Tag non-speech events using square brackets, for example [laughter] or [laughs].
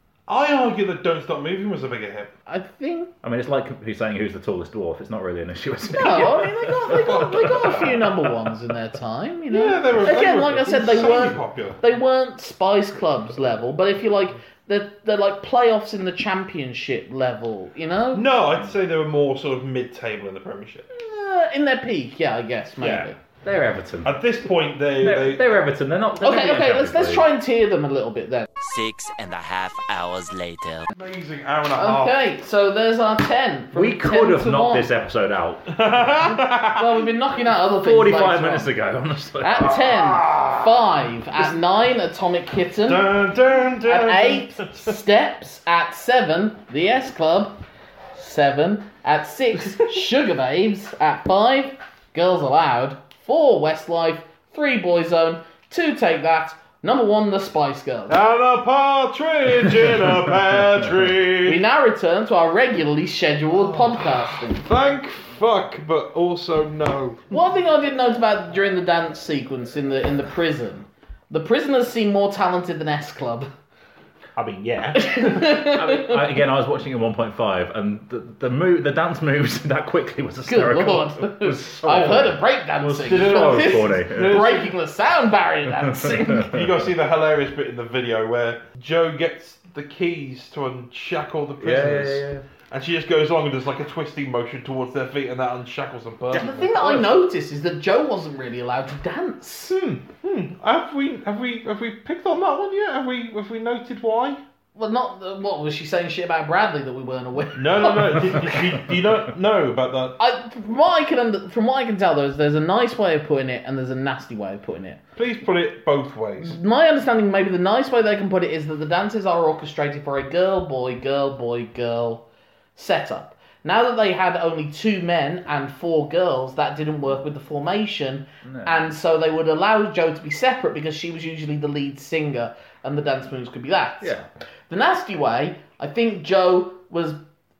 I argue that Don't Stop Moving was a bigger hit. I think I mean, it's like who's saying who's the tallest dwarf. It's not really an issue. Is it? no. I mean, they got they got, they got a few number ones in their time. You know, Yeah, they were- they again, were like I said, they insanely weren't popular. they weren't Spice Clubs level, but if you like, they're they're like playoffs in the championship level. You know, No, I'd say they were more sort of mid-table in the Premiership. Uh, in their peak. Yeah, I guess maybe. Yeah. [laughs] They're Everton. At this point, they They're, they, they're Everton. They're not. They're not Okay, getting okay, let's Champions let's League. try and tier them a little bit then. Six and a half hours later. amazing hour and a half. Okay, so there's our ten. from Oh. We 10 could have to knocked one. this episode [laughs] out Well, we've been knocking out other things. 45 later minutes on. ago, Ah. honestly. At ten, five. At nine, Atomic Kitten. Dun, dun, dun, At dun. eight, Steps. At seven, The S Club. Seven. At six, Sugar Babes. At five, Girls Aloud. Four, Westlife. Three, Boyzone. Two, Take That. Number one, The Spice Girls. And a partridge in [laughs] a pear We tree. now return to our regularly scheduled podcasting. Thank fuck, but also no. One thing I did note about during the dance sequence in the in the prison, the prisoners seem more talented than S Club. I mean, yeah. I mean, I- again, I was watching it in 1.5, and the the, move, the dance moves [laughs] that quickly was Good hysterical. [laughs] lord. It was so I've heard funny. of breakdancing. so This is funny. breaking the sound barrier [laughs] dancing. [laughs] You gotta see the hilarious bit in the video where Joe gets the keys to unshackle the Yeah, yeah, prisoners. yeah, yeah. And she just goes along and does like a twisting motion towards their feet, and that unshackles them the perfectly. thing that I noticed is that Joe wasn't really allowed to dance. Hmm, Have we have we have we picked on that one yet? Have we have we noted why? Well, not uh, what was she saying shit about Bradley that we weren't aware. No, no, [laughs] no. Did- did you, do you not know about that? I, from what I can under, from what I can tell, there's there's a nice way of putting it and there's a nasty way of putting it. Please put it both ways. My understanding, maybe the nice way they can put it is that the dances are orchestrated for a girl, boy, girl, boy, girl setup. Now that they had only two men and four girls, that didn't work with the formation, and so they would allow Joe to be separate because she was usually the lead singer, and the dance moves could be that. Yeah. The nasty way, I think Joe was